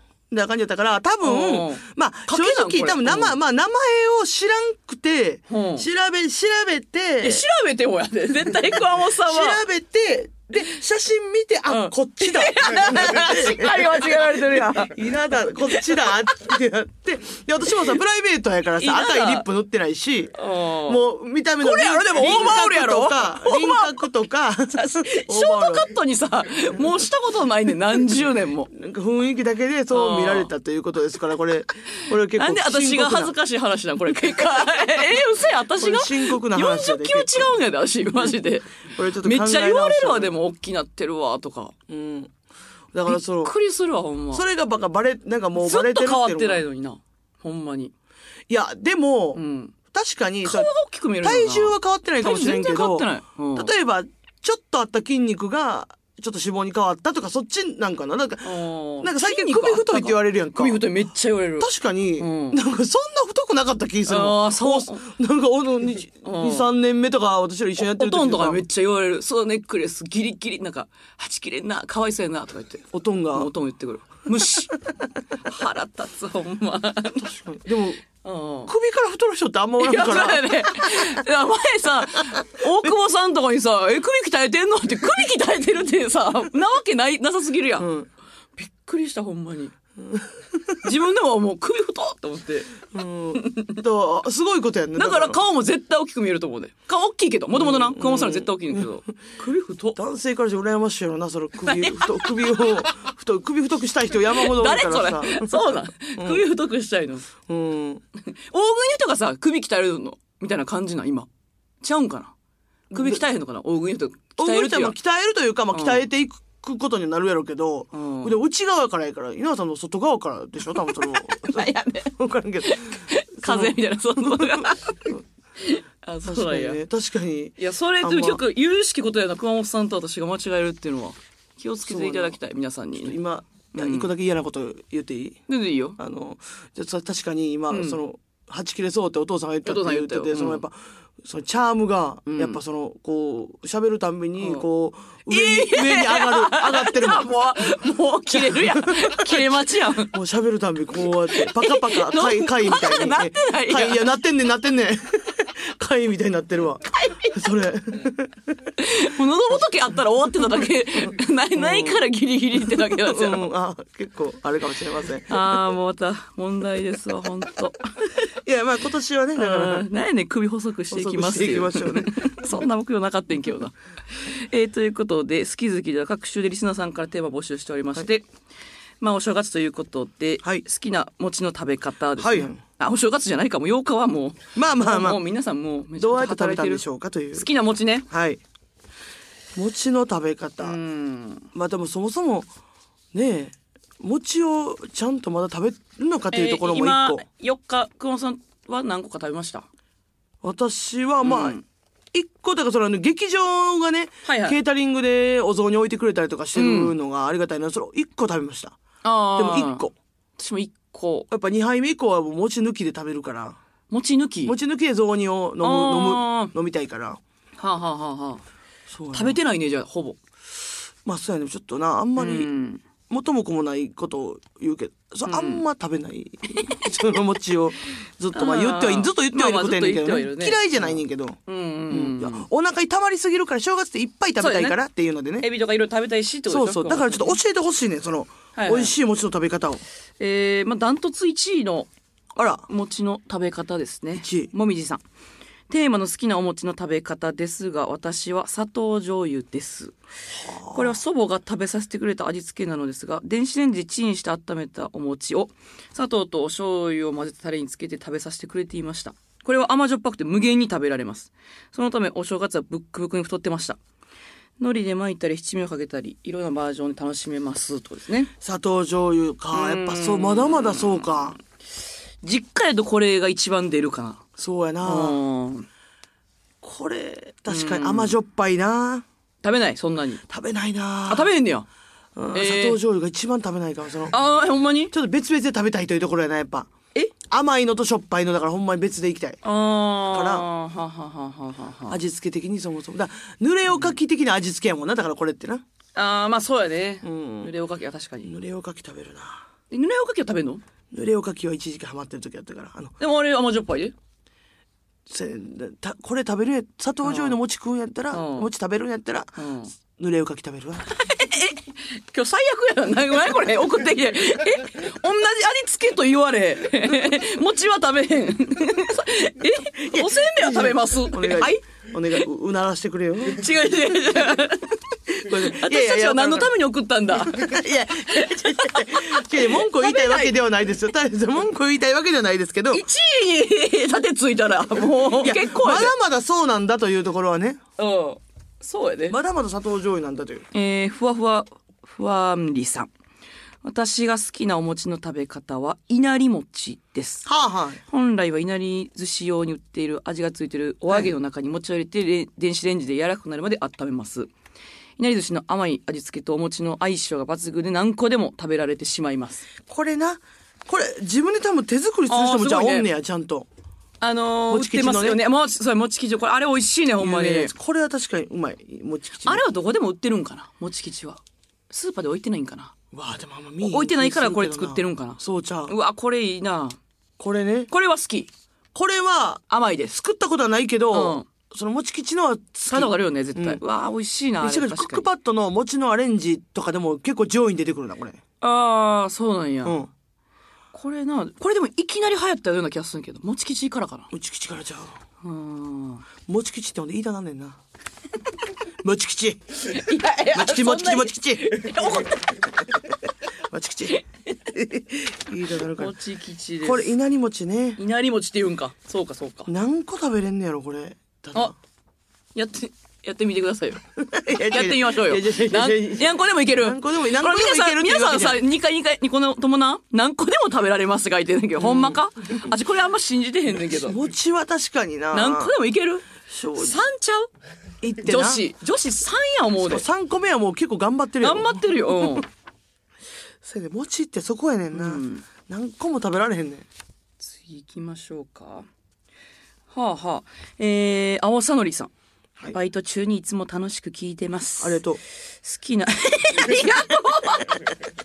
みたいな感じだったから、多う分ん、まあ、正直、多分名前、うまあ、名前を知らんくて、うん。調べ、調べてえ、調べてもやで。絶対熊本さん調はべて、で、写真見て、あ、うん。こっちだ。しっかり間違えられてるやん。稲田、こっちだ。ってなって、で、私もさ、プライベートやからさ、稲田。赤いリップ塗ってないし、ももう見た目のこれやろ？でも輪オーバーオールやろ？とか、オー輪郭とか、シショートカットにさもうしたことないねん。何十年も。なんか雰囲気だけでそう見られたということですから、これ、これ結構なんで私が恥ずかかしい話なんこれ結果。え嘘や。私がこれ深刻な話や40でキロ違うんやで私マジで。これちょっと考えめっちゃ言われるわでも大きなってるわとか。うん。だからそのびっ、くりするわほんま。それがバカバレ、なんかもうバレてると変わってないのにな。ほんまに。いや、でも、うん。確かに、顔が大きく見える体重は変わってないかもしれんけど、体重全然変わってない。うん。例えば、ちょっとあった筋肉が、ちょっと脂肪に変わったとか、そっちなんかな？なんか、うんなんか最近首太いって言われるやんか？首太いめっちゃ言われる確かに、うんなんかそんな太くなかった気する。あーそうおなんか、おの、2、3年目とか、私ら一緒にやっておる時とんとかめっちゃ言われる。そうネックレスギリギリ、なんか、はち切れんな、かわいそうやな、とか言って。おとんがおとん言ってくる。無視。腹立つ、ほんま。でも、うん。首から太る人ってあんまおらんから。そうやね。前さ、大久保さんとかにさ、え、首鍛えてんの？って、首鍛えてるってさ、なわけない、なさすぎるやん。うん。びっくりした、ほんまに。自分でももう首太っと思って。うん。だからすごいことやんね。だから顔も絶対大きく見えると思うね。顔大きいけど、もともとな、熊本さんは絶対大きいんだけど。首太っ。男性からして羨ましいやろな、その首、太、首を、太、首太くしたい人山ほどおる誰そからさ。れ？そうなん、首太くしたいの？うん。大食いの人がさ、首鍛えるのみたいな感じなん、今。ちゃうんかな？首鍛えへんのかな？大食いの人。鍛えるっていう大食いはまあ鍛えるというか、まあ、鍛えていくことになるやろうけど、うんで内側からやから、稲田さんの外側からでしょ多分その。なんやねん。わからんけど。風みたいな、その。あ、そうなんや。確かにね。確かに。いや、それ、あんま結構、有識ことやな、熊本さんと私が間違えるっていうのは、気をつけていただきたい、皆さんに。今、いや一個だけ嫌なこと言っていい？全然いいよ。あの、じゃあ確かに今、んその、はち切れそうってお父さんが言ったって言ってて、お父さん言ったよそのやっぱ、そのチャームが、やっぱその、こう、喋るたんびに、こう、上に、上に上がる、上がってるもん。も もう、もう切れるやん。切れ待ちやん。う喋るたんびこうやって、パカパカ、貝、貝みたいに。なってないやん貝いや、なってんねん、なってんねん。貝みたいになってるわ。それ。もう喉仏あったら終わってただけ。ない、ないからギリギリってだけなんですよ。うん、あ、結構あるかもしれません。ああ、もうまた問題ですわ、ほんと。いや、まあ今年はね、だから、うんなんやねん首細くしていきます細くしていきましょうね そんな目標なかったんけどな。えーということで、好き好きでは各週でリスナーさんからテーマ募集しておりまして、まあお正月ということで、はい好きな餅の食べ方ですね。はいあ、お正月じゃないか、もう8日はもう。まあまあまあもう皆さんもうどうやって食べたんでしょうかという好。きな餅ね。はい。餅の食べ方。うん。まあでもそもそも、ねえ、餅をちゃんとまだ食べるのかというところも一個。えー今4日、久保さんは何個か食べました？私はまあ、うん一個だからその劇場がね、はいはいケータリングでお雑煮置いてくれたりとかしてるのがありがたいな、それを一個食べました。あでも一個。私も一個。やっぱ二杯目以降はもう餅抜きで食べるから、餅抜き？餅抜きで雑煮を飲む、あ飲む、飲みたいから。はあ、はあはあはあ、そうやな食べてないね、じゃあ、ほぼ。まあそうやね、ちょっとな、あんまうり、ん。元も子もないことを言うけど、そうあんま食べない、その餅をずっと、まあ言ってはずっと言ってはいることやねんけどね。まあね。嫌いじゃないねんけど、うん。うん。いやうん。お腹に溜まりすぎるから正月っていっぱい食べたいからっていうのでね。エビとかいろいろ食べたいしってことそうそう。だからちょっと教えてほしいねんその、はいはい。美味しい餅の食べ方を。えー、まあ、ダントツ1位のあら、餅の食べ方ですね。1位。もみじさん。テーマの好きなお餅の食べ方ですが、私は砂糖醤油です。これは祖母が食べさせてくれた味付けなのですが、電子レンジでチンして温めたお餅を砂糖とお醤油を混ぜたタレにつけて食べさせてくれていました。これは甘じょっぱくて無限に食べられます。そのためお正月はブックブックに太ってました。海苔で巻いたり七味をかけたり、いろんなバージョンで楽しめます。とですね。砂糖醤油か。やっぱそう、まだまだそうか。実家やとこれが一番出るかな。そうやな。うんこれ、確かに甘じょっぱいな。食べない？そんなに？食べないな。あ、食べへんねや。うんえー砂糖醤油が一番食べないから、その、ちょあー、ほんまに？っと別々で食べたいというところやな、やっぱ。え？甘いのとしょっぱいのだからほんまに別でいきたい。あー。からはははははは味付け的にそもそも。だから濡れおかき的な味付けやもんな。だからこれってな。あー、まあそうやね。ん濡れおかきは確かに。濡れおかき食べるな。え濡れおかきは食べんの？濡れおかきは一時期ハマってる時やったから。あの、でもあれ甘じょっぱいで。せたこれ食べるや砂糖醤油の餅食うんやったら、うん餅食べるんやったら、うん。濡れおかき食べるわ。今日最悪やな。何何これ送ってきて。え同じ味付けと言われ。餅は食べへん。えおせんべいは食べます。お願い。はいお願い。ううならしてくれよ。違う違う違う。私たちは何のために送ったんだ？いや、文句を言いたいわけではないですよ。文句を言いたいわけではないですけど。1位に立てついたら、もう結構まだまだそうなんだというところはね。うん。そうやで。まだまだ砂糖醤油なんだという。えー、ふわふわ、ふわんりさん。私が好きなお餅の食べ方は、稲荷餅です。はあはあ。本来はいなり寿司用に売っている味がついているお揚げの中に餅を入れて、レ電子レンジで柔らかくなるまで温めます。いなり寿司の甘い味付けとお餅の相性が抜群で何個でも食べられてしまいます。これな、これ自分で多分手作りする人もじゃああーすごいねおんねや、ちゃんと。あのー、売ってますよね。もう、そう、餅吉。これ、あれ美味しいね、ほんまにこれは確かにうまい。もち吉。あれはどこでも売ってるんかな餅吉は。スーパーで置いてないんかなわあでもあんま見置いてないからこれ作ってるんかなそうちゃうう。わ、これいいな。これね。これは好き。これは、甘いです。作ったことはないけど、うんそのもち吉のは好き。使ったことあるよね、絶対。うんうわあ、美味しいな。クックパッドの餅のアレンジとかでも結構上位に出てくるな、これ。ああ、そうなんや。うん。これな、これでもいきなり流行ったような気がするけど、もち吉からかな。もち吉からちゃう。うん。もち吉ってほんで言いたなんねんな。もち吉。もち吉、もち吉、もち吉。もち吉。言いたなるからも。ち吉です。これ、稲荷餅ね。稲荷餅って言うんか。そうか、そうか。何個食べれんねやろ、これ。あ、やって、やってみてくださいよ。ややってみましょうよ。何個でもいける。何個でも何個でもいける皆さん、皆さんさ、わけじゃない2回2回、2個のともな、何個でも食べられますが言ってんねんけど、ほんまか？あちこれあんま信じてへんねんけど。餅は確かにな。何個でもいける？正 ?3 直ちゃう？女子。女子3や思うで。3個目はもう結構頑張ってるよ。頑張ってるよ。うん。それで餅ってそこやねんな。ん何個も食べられへんねん。次行きましょうか。はあはあ。えー、青さのりさん。はいバイト中にいつも楽しく聞いてます。ありがとう。好きな、ありがと